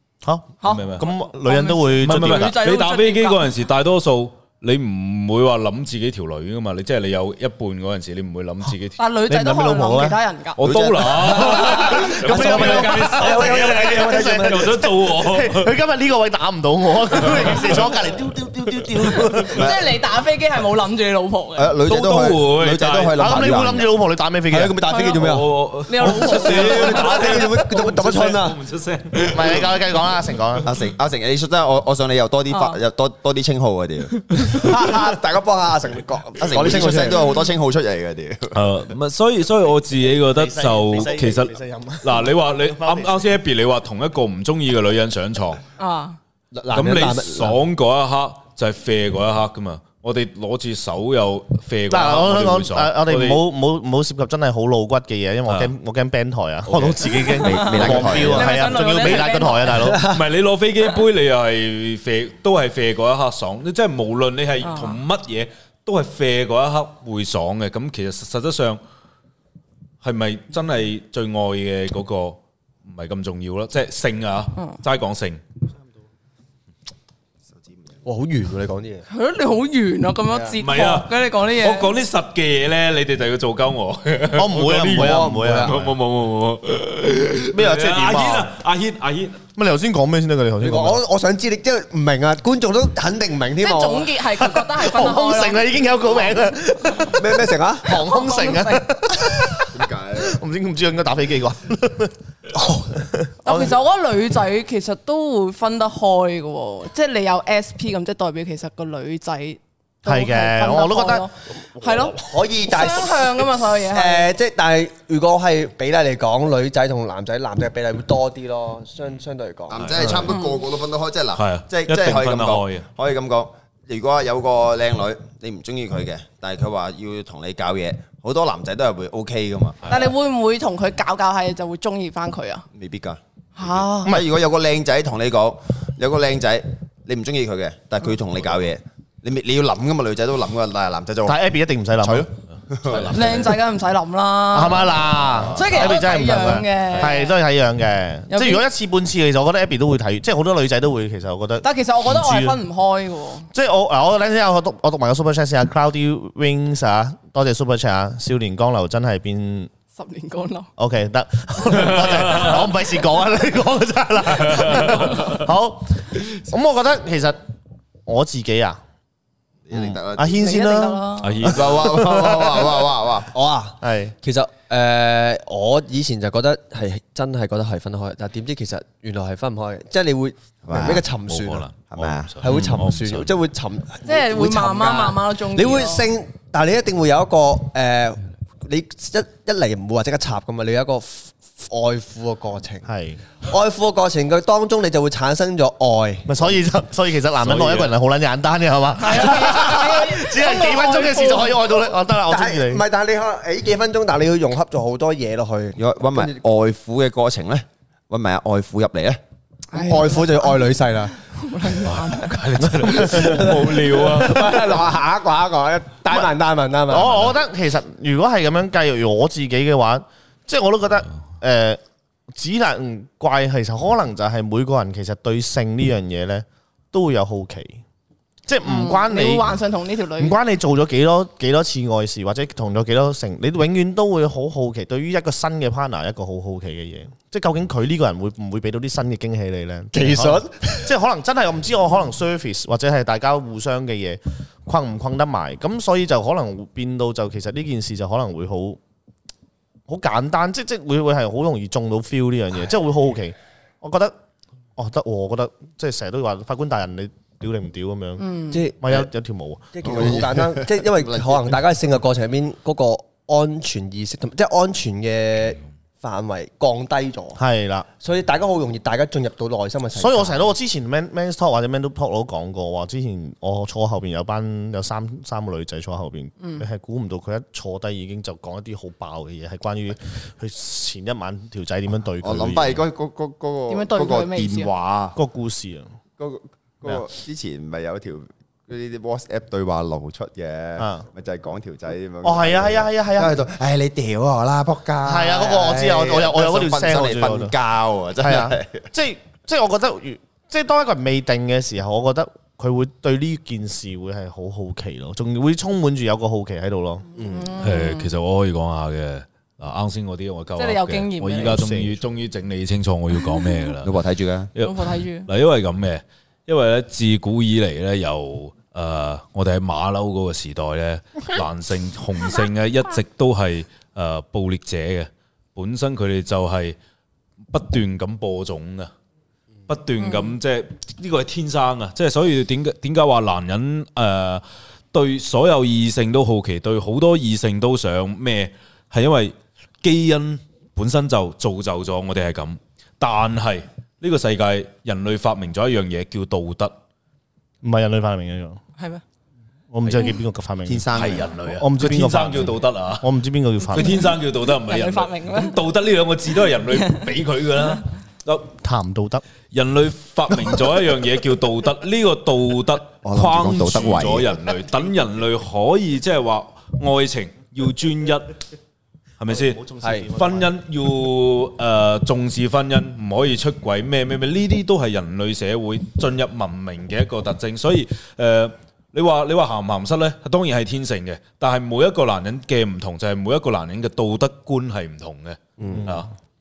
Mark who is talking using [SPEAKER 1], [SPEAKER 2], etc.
[SPEAKER 1] 好，
[SPEAKER 2] 好
[SPEAKER 3] 明唔明啊？
[SPEAKER 1] 咁女人都會
[SPEAKER 3] 唔係唔係唔
[SPEAKER 2] 女仔都
[SPEAKER 3] 係，你
[SPEAKER 2] 會
[SPEAKER 3] 打
[SPEAKER 2] 捽
[SPEAKER 3] 飛機
[SPEAKER 2] 點㗎
[SPEAKER 3] 嗰陣時，大多數你唔會話諗自己條女噶嘛，你即係你有一半嗰陣時，你唔會諗自己條。
[SPEAKER 2] 但係女仔都可能諗
[SPEAKER 3] 啊
[SPEAKER 2] 其他人㗎。
[SPEAKER 3] 我都諗，咁
[SPEAKER 1] 你有冇
[SPEAKER 3] 你
[SPEAKER 1] 有冇
[SPEAKER 3] 又想做我？
[SPEAKER 1] 佢今日呢個位打唔到我，平時坐我隔離丟丟丟丟丟。
[SPEAKER 2] 即係你打飛機係冇諗住你老婆嘅，
[SPEAKER 4] 誒女仔都可
[SPEAKER 3] 都會
[SPEAKER 4] 以，女仔都可以諗
[SPEAKER 1] 啊
[SPEAKER 4] 下
[SPEAKER 1] 咁你
[SPEAKER 4] 呢
[SPEAKER 1] 會
[SPEAKER 4] 個
[SPEAKER 1] 諗住老婆你打咩飛機
[SPEAKER 5] 係啊，
[SPEAKER 1] 啊？
[SPEAKER 5] 咁咪打飛機做咩啊？
[SPEAKER 3] 我
[SPEAKER 2] 你有老婆
[SPEAKER 3] 屌
[SPEAKER 5] 你打飛機做咩？佢做乜做乜春啊？
[SPEAKER 3] 我唔出聲。
[SPEAKER 1] 唔係，你繼續繼續講啦，阿成講啦。
[SPEAKER 4] 阿成阿成，你真係我我想你又多啲發
[SPEAKER 2] 啊
[SPEAKER 4] 又多多啲稱號啊 屌！大家幫下阿成講，阿成
[SPEAKER 5] 講啲稱號
[SPEAKER 4] 出
[SPEAKER 5] 出嚟
[SPEAKER 4] 聲都有好多稱號出嚟嘅屌。
[SPEAKER 3] 誒，唔係，所以所以我自己覺得就其實嗱，你話你啱啱先 Abby，你話同一個唔中意嘅女人上床。
[SPEAKER 2] 啊，
[SPEAKER 5] 男
[SPEAKER 3] 咁
[SPEAKER 5] 人男
[SPEAKER 3] 你爽嗰一刻就係啡嗰一刻噶嘛？我哋攞住手又啡嗰一
[SPEAKER 1] 嗱，
[SPEAKER 3] 刻，
[SPEAKER 1] 我
[SPEAKER 3] 我哋
[SPEAKER 1] 想
[SPEAKER 3] 會
[SPEAKER 1] 講，
[SPEAKER 3] 爽。
[SPEAKER 1] 誒，我哋唔好唔好唔好涉及真係好露骨嘅嘢，因為我驚我驚 band 台 啊，我都自己驚
[SPEAKER 4] 微辣嘅台
[SPEAKER 1] 狂飆啊，
[SPEAKER 2] 你咪
[SPEAKER 1] 係啊，
[SPEAKER 2] 想
[SPEAKER 1] 仲要
[SPEAKER 2] 女
[SPEAKER 1] 美辣個台啊，大佬。
[SPEAKER 3] 唔係你攞飛機杯，你又係啡，都係啡嗰一刻爽。你即係無論你係同乜嘢，都係啡嗰一刻會爽嘅。咁其實實質上係咪真係最愛嘅嗰個唔係咁重要啦？即係性啊，齋講性。
[SPEAKER 5] 哇，好圓喎！你講啲嘢，
[SPEAKER 2] 係咯，你好圓啊，咁樣
[SPEAKER 3] 唔係啊
[SPEAKER 2] 折磨嘅你講
[SPEAKER 3] 我
[SPEAKER 2] 啲嘢。
[SPEAKER 3] 講啲實嘅嘢咧，你哋就要做鳩我。
[SPEAKER 1] 我唔會啊，唔會啊，唔會啊。
[SPEAKER 3] 冇冇冇冇冇
[SPEAKER 1] 咩啊即係點啊
[SPEAKER 3] 阿軒啊，阿軒阿軒。
[SPEAKER 1] 乜你頭先講咩先得㗎？你頭
[SPEAKER 5] 你
[SPEAKER 1] 先
[SPEAKER 5] 講
[SPEAKER 1] 講咩。
[SPEAKER 5] 我我想知你即係唔明啊，觀眾都肯定唔明
[SPEAKER 2] 即
[SPEAKER 5] 添
[SPEAKER 2] 係
[SPEAKER 5] 喎
[SPEAKER 2] 總。結係佢覺得係分得
[SPEAKER 1] 航空
[SPEAKER 2] 開
[SPEAKER 1] 城
[SPEAKER 2] 咯。
[SPEAKER 1] 啊，已經有個名啦，
[SPEAKER 5] 咩咩成啊？
[SPEAKER 1] 航空城啊，
[SPEAKER 4] 點解？
[SPEAKER 1] 我唔知唔知應該打飛機 啩？
[SPEAKER 2] 但其實我覺得女仔其實都會分得開嘅喎，即係你有 SP 咁，即係代表其實個女仔
[SPEAKER 1] 係嘅我都覺得
[SPEAKER 2] 係咯，
[SPEAKER 5] 可以，但係
[SPEAKER 2] 雙向噶嘛，所有嘢係。
[SPEAKER 5] 誒，即係但係如果係比例嚟講，女仔同男仔，男仔比例會多啲咯，相相對嚟講。
[SPEAKER 4] 男仔係差唔多個個都分得開，即係
[SPEAKER 3] 係
[SPEAKER 4] 嗱
[SPEAKER 3] 啊，
[SPEAKER 4] 即係
[SPEAKER 3] 一
[SPEAKER 4] 即
[SPEAKER 3] 定
[SPEAKER 4] 係可以
[SPEAKER 3] 分
[SPEAKER 4] 咁
[SPEAKER 3] 得開嘅
[SPEAKER 4] 講，可以咁講。如果有個靚女，你唔中意佢嘅，但係佢話要同你搞嘢，好多男仔都係會 OK 噶嘛，
[SPEAKER 2] 但你會唔會同佢搞搞下嘢就會中意翻佢啊？
[SPEAKER 4] 未必㗎。
[SPEAKER 2] 嚇
[SPEAKER 4] 唔！係，如果有個靚仔同你講，有個靚仔你唔中意佢嘅，但係佢同你搞嘢，你咪你要諗㗎嘛，女仔都諗㗎，但係男仔就
[SPEAKER 1] 但係 Abby 一定唔使諗，
[SPEAKER 4] 係咯
[SPEAKER 2] 靚仔梗係唔使諗啦
[SPEAKER 1] 係，咪嗱？
[SPEAKER 2] 所以其實
[SPEAKER 1] Abby 真係唔
[SPEAKER 2] 都睇樣嘅
[SPEAKER 1] 係都係睇樣嘅。
[SPEAKER 2] 有
[SPEAKER 1] 即係
[SPEAKER 2] 邊
[SPEAKER 1] 如果一次半次，其實我覺得 Abby 都會睇，即係好多女仔都會。其實我覺得，
[SPEAKER 2] 但其實我覺得我係分唔開嘅喎。
[SPEAKER 1] 即係我嗱，我等陣先，我讀我讀埋個 super chat 先啊，Cloudy Wings 啊，多謝 super chat 啊，少年江流真係變。
[SPEAKER 2] 十年光流，
[SPEAKER 1] O K 得， 多謝我唔費事講啊，你講就得啦。 好，咁我覺得其實我自己啊，
[SPEAKER 4] 一定得啦
[SPEAKER 1] 阿。軒先
[SPEAKER 2] 你一定得
[SPEAKER 1] 啦，
[SPEAKER 2] 啦。
[SPEAKER 3] 阿軒
[SPEAKER 4] 哇哇哇哇哇哇哇！
[SPEAKER 5] 我啊，
[SPEAKER 1] 係
[SPEAKER 5] 其實誒、呃我以前就覺得係真係覺得係分開，但點知其實原來係分唔開嘅，即係你會明呢個沉船
[SPEAKER 3] 冇可
[SPEAKER 5] 啊
[SPEAKER 3] 能，
[SPEAKER 4] 係咪啊
[SPEAKER 3] 我唔信
[SPEAKER 5] 係會沉
[SPEAKER 3] 我唔信
[SPEAKER 5] 船，即係會沉，
[SPEAKER 2] 即係會慢慢
[SPEAKER 5] 㗎
[SPEAKER 2] 慢慢都中意咯啊
[SPEAKER 5] 你會升，但係你一定會有一個誒、呃你一一嚟唔會話即刻插噶嘛，你有一個愛撫嘅 過程，
[SPEAKER 1] 係，
[SPEAKER 5] 愛撫嘅過程佢當中你就會產生咗愛。
[SPEAKER 1] 咪所以就所以其實男人
[SPEAKER 3] 所以
[SPEAKER 1] 愛一個人係好撚簡單嘅係嘛， 只係幾分鐘嘅事就可以愛到你，我得啦，我中
[SPEAKER 5] 但
[SPEAKER 1] 意
[SPEAKER 5] 係唔
[SPEAKER 1] 你。
[SPEAKER 5] 係，但係你可能誒幾分鐘，但係你要融合咗好多嘢落去。
[SPEAKER 4] 如果揾埋外父嘅過程咧，揾埋外父入嚟咧，
[SPEAKER 5] 愛撫就要愛女婿啦。
[SPEAKER 3] 無聊啊！
[SPEAKER 5] 落下一個，下一個，單問單問單問。
[SPEAKER 1] 我我覺得其啊實如果係咁樣計，如我自己嘅話，即係我都覺得誒、呃只能怪其實可能就係每個人其實對性呢樣嘢咧都會有好奇，即係唔關
[SPEAKER 2] 嗯你
[SPEAKER 1] 你
[SPEAKER 2] 會幻想同呢條
[SPEAKER 1] 唔
[SPEAKER 2] 女
[SPEAKER 1] 關你做咗幾多幾多次愛事，或者同咗幾多成，你永遠都會好好奇對於一個新嘅 partner 一個好好奇嘅嘢，即係究竟佢呢個人會唔會俾到啲新嘅驚喜你呢？
[SPEAKER 5] 技術
[SPEAKER 1] 即係可能真係我唔知，我可能 surface 或者係大家互相嘅嘢困唔困得埋，咁所以就可能變到就其實呢件事就可能會好好簡單，即即會會係好容易中到 feel 呢樣嘢，即係會好好奇。我覺得哦得喎，我覺得即係成日都話法官大人你屌定唔屌咁樣，
[SPEAKER 5] 即係
[SPEAKER 1] 咪有有條毛啊？
[SPEAKER 5] 即係其實好簡單，即係因為可能大家喺性嘅過程入邊嗰個安全意識同即係安全嘅範圍降低咗，
[SPEAKER 1] 係啦。
[SPEAKER 5] 所以大家好容易大家進入到內心嘅世界。
[SPEAKER 1] 所以我成日都我之前 man man talk 或者 man talk 我都講過話，之前我坐後邊有班有三三個女仔坐後邊，你係估唔到佢一坐低已經就講一啲好爆嘅嘢，係關於佢前一晚條仔點樣對佢嘅嘢。
[SPEAKER 4] 哦我諗翻嗰嗰嗰嗰個
[SPEAKER 2] 點樣對佢
[SPEAKER 4] 嗰個
[SPEAKER 2] 咩意思啊
[SPEAKER 4] 電話啊，
[SPEAKER 1] 個故事啊，
[SPEAKER 4] 嗰個
[SPEAKER 1] 咩
[SPEAKER 4] 嗰
[SPEAKER 1] 啊
[SPEAKER 4] 個之前咪有條嗰啲 WhatsApp 對話流出嘅
[SPEAKER 1] 啊，
[SPEAKER 4] 咪就係講條仔咁樣。
[SPEAKER 1] 哦係啊係啊係啊係啊，
[SPEAKER 4] 喺度，唉你屌我啦，仆街！係
[SPEAKER 1] 啊嗰個我知啊我有我有嗰條聲我知
[SPEAKER 4] 嚟瞓覺啊，真
[SPEAKER 1] 係啊
[SPEAKER 4] 係。，
[SPEAKER 1] 即係即係我覺得如，即係當一個人未定嘅時候，我覺得佢會對呢件事會係好好奇咯，仲會充滿住有個好奇喺度咯。
[SPEAKER 3] 誒，其實我可以講下嘅。嗱，啱先嗰啲我夠，
[SPEAKER 2] 嗯即係你有經驗嘅
[SPEAKER 3] 我依家終於終於整理清楚我要講咩噶 啦。
[SPEAKER 4] 婆睇住噶，
[SPEAKER 2] 老婆睇住，
[SPEAKER 3] 嗱，因為咁嘅，因為咧自古以嚟咧，由誒、呃我哋喺馬騮嗰個時代咧，男性雄性咧一直都係誒、呃捕獵者嘅，本身佢哋就係不斷咁播種嘅，不斷咁即係呢個係天生啊，即係所以點解點解話男人誒、呃、對所有異性都好奇，對好多異性都想咩？係因為基因本身就造就咗我哋係咁，但係呢個世界人類發明咗一樣嘢叫道德，
[SPEAKER 1] 唔係人類發明嘅呢個，
[SPEAKER 2] 係咩？
[SPEAKER 1] 我唔知係邊個發明嘅，
[SPEAKER 4] 天生
[SPEAKER 3] 係人類啊，
[SPEAKER 1] 我唔知邊個
[SPEAKER 3] 天
[SPEAKER 1] 發
[SPEAKER 3] 生
[SPEAKER 1] 明
[SPEAKER 3] 叫道德啊。
[SPEAKER 1] 我唔知邊個要發
[SPEAKER 3] 佢
[SPEAKER 1] 明。
[SPEAKER 3] 天生叫道德，唔係人
[SPEAKER 2] 人類發明咩
[SPEAKER 3] 咁道德呢兩個字都係人類俾佢噶啦。嗱
[SPEAKER 1] 談道德。
[SPEAKER 3] 人類發明咗一樣嘢叫道德，呢個道德
[SPEAKER 4] 我諗住講
[SPEAKER 3] 框住
[SPEAKER 4] 道德
[SPEAKER 3] 咗
[SPEAKER 4] 圍
[SPEAKER 3] 人類，等人類可以即係話愛情要專一，係咪先？
[SPEAKER 5] 係
[SPEAKER 3] 婚姻要誒、呃重視婚姻，唔可以出軌咩咩咩，呢啲都係人類社會進入文明嘅一個特徵。所以誒、呃你話你話鹹唔鹹濕呢？當然係天性嘅，但係每一個男人嘅唔同就係每一個男人嘅道德觀係唔同嘅，啊，